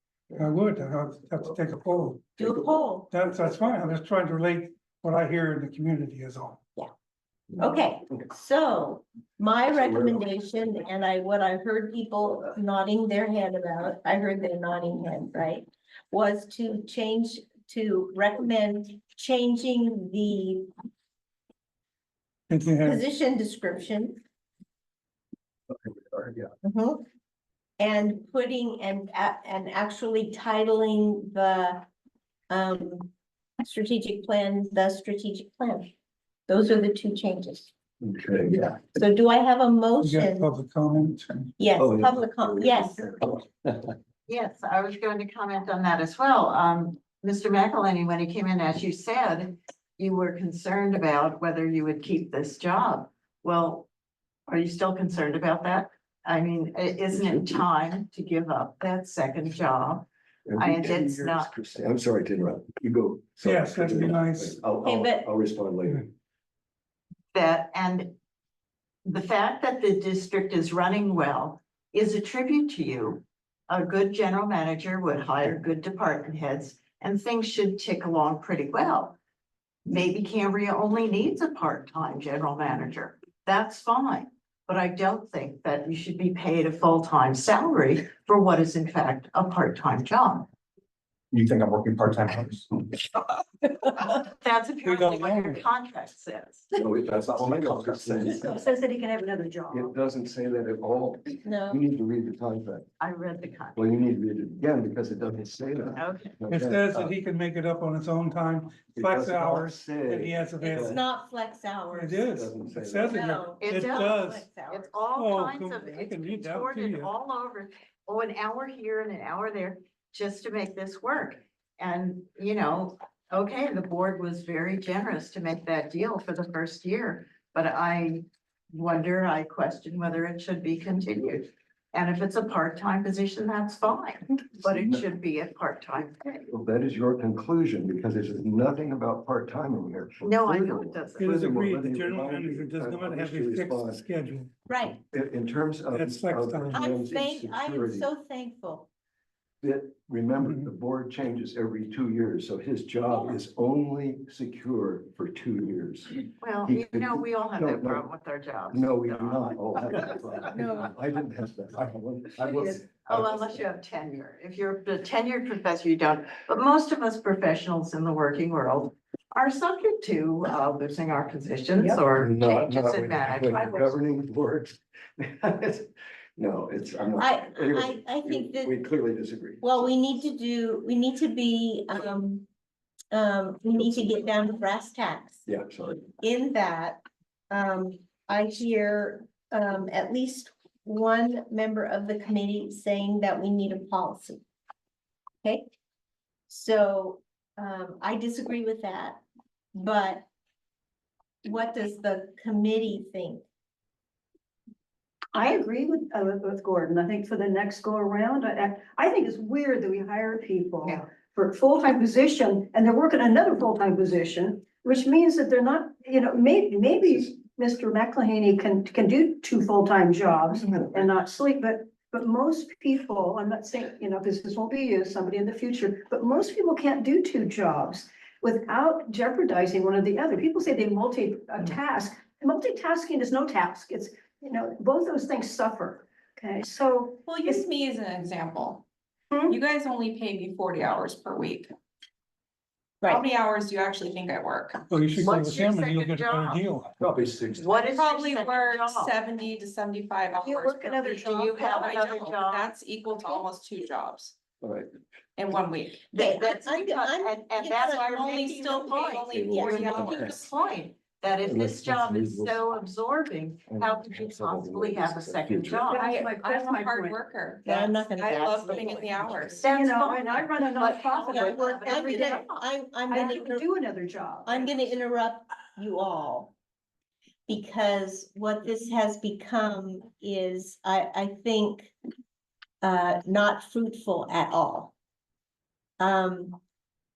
I would, I'd have to take a poll. Do a poll. That's, that's fine. I'm just trying to relate what I hear in the community is all. Okay, Okay. so my So we're- recommendation and I, what I heard people nodding their head about, I heard their nodding head, right? Was to change, to recommend changing the If you had- position description or, yeah, Mhm. And putting and a- and actually titling the um strategic plan, the strategic plan. Those are the two changes. Okay, yeah. So do I have a you got motion? public comment. Yes, Oh, yeah. public, com- yes, Yes, I was going to comment on that as well. Um, Mr. McElhenney, when he came in, as you said, you were concerned about whether you would keep this job. Well, are you still concerned about that? I mean, i- isn't it time to give up that second job? I- Every ten it's years, not- Christine- I'm sorry to interrupt. You go. Sorry, Yes, that'd be continue. nice. Mm. I'll, Hey, but- I'll, I'll respond later. That and the fact that the district is running well is a tribute to you. A good general manager would hire good department heads and things should tick along pretty well. Maybe Cambria only needs a part-time general manager. That's fine. But I don't think that you should be paid a full-time salary for what is in fact a part-time job. You think I'm working part-time hours? That's apparently what your know. contract says. No, it does not. Well, maybe I'll It just say- says- Says that he can have another job. It doesn't say that at all. You no, need to read the contract. I read the contract. Well, you need to read it again because it doesn't say that. Okay. It says uh, that he can make it up on his own time, It flex does not hours, if he Say. has it's available. not flex It hours. is. Doesn't say It says it. that. here. No, It It does. does. It's Oh, all kinds come- of, I it's can read that to contorted you. all over. Oh, an hour here and an hour there just to make this work. And, you know, okay, the board was very generous to make that deal for the first year. But I wonder, I question whether it should be continued. And if it's a part-time position, that's fine, but it should be a part-time pay. Well, that is your conclusion because it says nothing about part-time in here. No, I know Furthermore- it doesn't. It is Furthermore, agreed, let the me general remind you, manager does I- I not wish have to a respond. fixed schedule. Right, In, in terms of. That's flex of time. I'm Jim's thank, I am insecurity, so thankful. that- remember, the board changes every two years, so his job is only secure for two years. Well, He you could- know, we all have no, that no. problem with our jobs. No, we do Don. not all have that problem. No. I didn't have that. I wasn't- I was. Oh, unless you have tenure. If you're a tenured professor, you don't. But most of us professionals in the working world are subject to uh, losing our positions or Not, not changes in when when management. the governing boards. No, it's, I'm not. I, I, anyway, I think that. We clearly disagree. Well, we need to do, we need to be, um, um, we need to get down to brass tacks Yeah, sorry. in that, um, I hear, um, at least one member of the committee saying that we need a policy. Okay? So, um, I disagree with that, but what does the committee think? I agree with, uh, with- with Gordon. I think for the next go around, I, I- I think it's weird that we hire people Yeah. for a full-time position and they're working another full-time position, which means that they're not, you know, may, maybe Mr. McLeany can, can do two full-time jobs and not sleep, but, but most people, I'm not saying, you know, because this won't be you, somebody in the future, but most people can't do two jobs without jeopardizing one or the other. People say they multi-task. Multitasking is no task. It's, you know, both those things suffer. Okay, so Well, use me as an example. Hmm? You guys only pay me forty hours per week. How many hours do you actually think I work? Well, you should go What's with your him and you'll second get a better job? deal. Probably six. What is your Probably second work job? seventy to seventy-five hours. You work per another week. job? Do you have No, I another don't. job? That's equal to almost two jobs All right. in one week. Okay, That- That's I'm- because, I'm- and, and yeah, that's so why I'm you're only making the still point. paying only Yeah, forty You're making the hours. point that if this Unless job it's is legal. so absorbing, how could you possibly have a second job? That's I, my- that's I'm my a hard point. worker. Yeah, I'm not gonna- I That's love my putting in the point. hours. you That's know, and I fine. run a But how nonprofit. do I you work have every I'm day. gonna, I'm, I'm I gonna. have to do another job. I'm gonna interrupt you all. Because what this has become is, I, I think, uh, not fruitful at all. Um,